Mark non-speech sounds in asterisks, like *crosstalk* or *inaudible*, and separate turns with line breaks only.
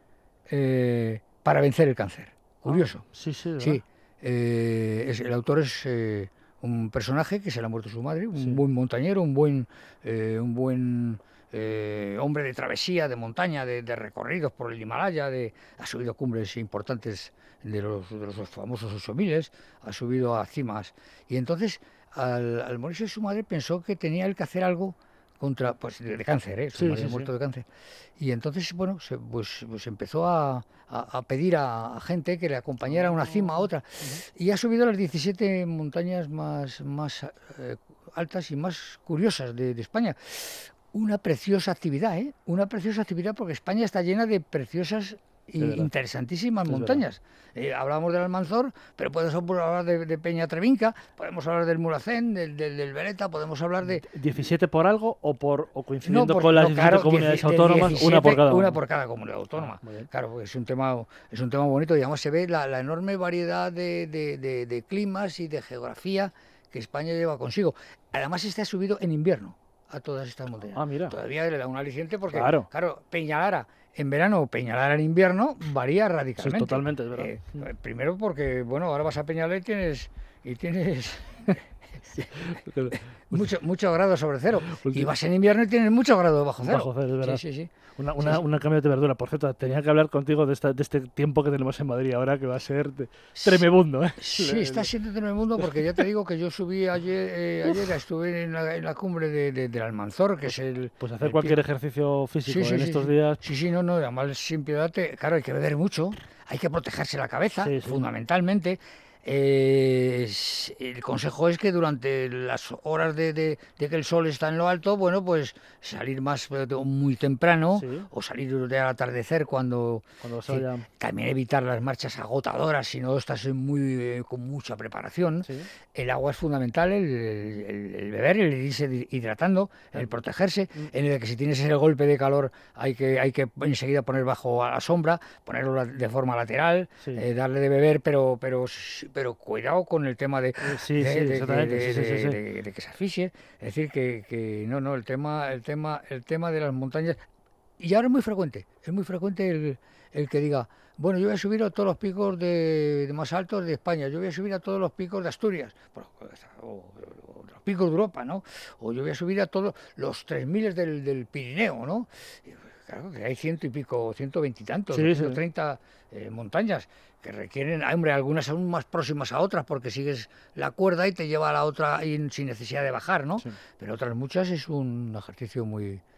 eh, para vencer el cáncer. Curioso.
Sí, sí, ¿verdad?
Sí, eh, es- el autor es eh, un personaje que se le ha muerto su madre, un
Sí.
buen montañero, un buen, eh, un buen eh, hombre de travesía, de montaña, de, de recorridos por el Himalaya, de, ha subido cumbres importantes de los, de los famosos 8000, ha subido a cimas. Y entonces, al, al morirse su madre, pensó que tenía él que hacer algo contra, pues de, de cáncer, ¿eh? su
Sí,
madre
sí,
muerto de cáncer. Y entonces, bueno, se, pues, pues empezó a, a- a pedir a, a gente que le acompañara a una cima a otra. Y ha subido las 17 montañas más, más eh, altas y más curiosas de, de España. Una preciosa actividad, ¿eh? Una preciosa actividad porque España está llena de preciosas y interesantísimas
Es
montañas. Eh, hablábamos del Almanzor, pero podemos hablar de, de Peña Trevinca, podemos hablar del Mulacén, del, del, del Beretta, podemos hablar de,
¿17 por algo o por o coincidiendo
por-
con las
no,
17
claro,
comunidades
dieci- de
autónomas? una por
17,
cada
Una por cada comunidad autónoma.
Ah, muy bien.
Claro, porque es un tema, es un tema bonito y además se ve la, la enorme variedad de, de- de- de climas y de geografía que España lleva consigo. Además, este ha subido en invierno a todas estas montañas.
Ah, mira.
Todavía le da un aliciente porque,
Claro.
claro, Peñalara en verano o Peñalara en invierno varía radicalmente.
totalmente, es verdad.
Eh, primero porque, bueno, ahora vas a Peñalara y tienes, y tienes *laughs* *laughs* *laughs* mucho, muchos grados sobre cero. Y vas en invierno y tienes muchos grados bajo cero.
Bajo cero, es verdad.
Sí, sí, sí.
Una, una, una cambio de verdura. Por cierto, tenía que hablar contigo de, esta, de este tiempo que tenemos en Madrid ahora, que va a ser tremebundo. ¿eh?
Sí, está *laughs* siendo mundo porque ya te digo que yo subí ayer, eh, ayer estuve en la, en la cumbre de, de- del Almanzor, que es el...
Pues hacer
el
cualquier ejercicio físico en estos días.
Sí, sí, no, no, además sin piedad, te- claro, hay que beber mucho, hay que protegerse la cabeza, fundamentalmente. Eh, el consejo es que durante las horas de, de- de que el sol está en lo alto, bueno, pues salir más muy temprano
Sí.
o salir de al atardecer cuando,
Cuando
Sí, también evitar las marchas agotadoras si no estás muy, eh, con mucha preparación.
Sí.
El agua es fundamental, el, el- el beber, el irse hidratando, el protegerse, en el que si tienes ese golpe de calor hay que, hay que enseguida poner bajo a la sombra, ponerlo de forma lateral, eh, darle de beber, pero, pero, pero cuidado con el tema de, que- se asfixie. Es decir, que, que no, no, el tema, el tema, el tema de las montañas. Y ahora es muy frecuente, es muy frecuente el, el que diga, bueno, yo voy a subir a todos los picos de, de más altos de España, yo voy a subir a todos los picos de Asturias, o, o los picos de Europa, ¿no? O yo voy a subir a todos los 3.000 del, del Pirineo, ¿no? Y, Claro, que hay ciento y pico, ciento veintitantos,
Sí, sí.
130 eh, montañas que requieren, ah, hombre, algunas aún más próximas a otras porque sigues la cuerda y te lleva a la otra ahí sin necesidad de bajar, ¿no?
Sí.
Pero otras muchas es un ejercicio muy...